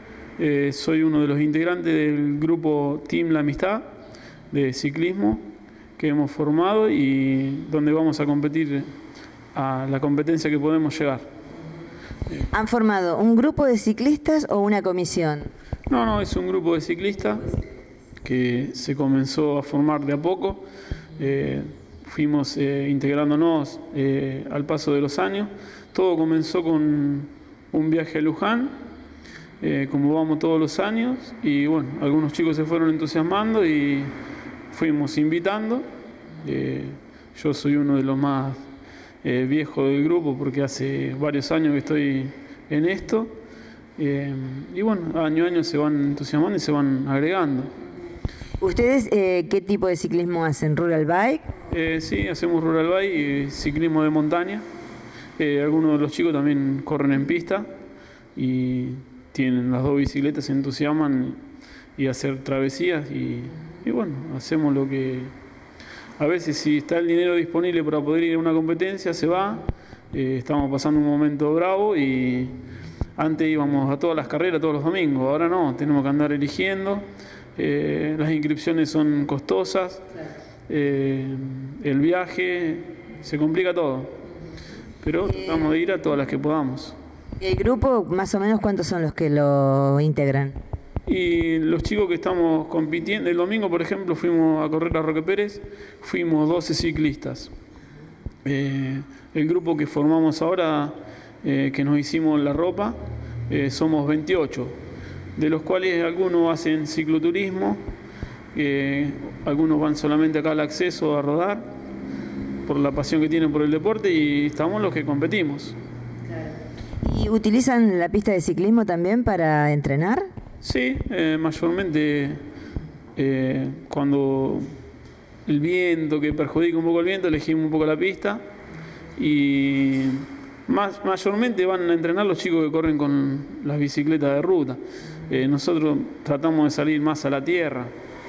eh, soy uno de los integrantes del grupo Team La Amistad de ciclismo que hemos formado y donde vamos a competir a la competencia que podemos llegar. ¿Han formado un grupo de ciclistas o una comisión? No, no, es un grupo de ciclistas que se comenzó a formar de a poco. Eh, fuimos eh, integrándonos eh, al paso de los años. Todo comenzó con un viaje a Luján, eh, como vamos todos los años, y bueno, algunos chicos se fueron entusiasmando y fuimos invitando. Eh, yo soy uno de los más eh, viejos del grupo porque hace varios años que estoy en esto. Eh, y bueno, año a año se van entusiasmando y se van agregando. ¿Ustedes eh, qué tipo de ciclismo hacen? ¿Rural bike? Eh, sí, hacemos rural bike y ciclismo de montaña. Algunos de los chicos también corren en pista y tienen las dos bicicletas, se entusiasman y hacer travesías y, y bueno, hacemos lo que... A veces si está el dinero disponible para poder ir a una competencia, se va. Eh, estamos pasando un momento bravo y antes íbamos a todas las carreras todos los domingos, ahora no, tenemos que andar eligiendo. Eh, las inscripciones son costosas, eh, el viaje, se complica todo. Pero tratamos de ir a todas las que podamos. ¿El grupo, más o menos, cuántos son los que lo integran? Y los chicos que estamos compitiendo, el domingo por ejemplo fuimos a correr a Roque Pérez, fuimos 12 ciclistas. Eh, el grupo que formamos ahora, eh, que nos hicimos la ropa, eh, somos 28, de los cuales algunos hacen cicloturismo, eh, algunos van solamente acá al acceso a rodar, por la pasión que tienen por el deporte, y estamos los que competimos. ¿Y utilizan la pista de ciclismo también para entrenar? Sí, eh, mayormente eh, cuando el viento, que perjudica un poco el viento, elegimos un poco la pista y más, mayormente van a entrenar los chicos que corren con las bicicletas de ruta. Eh, nosotros tratamos de salir más a la tierra,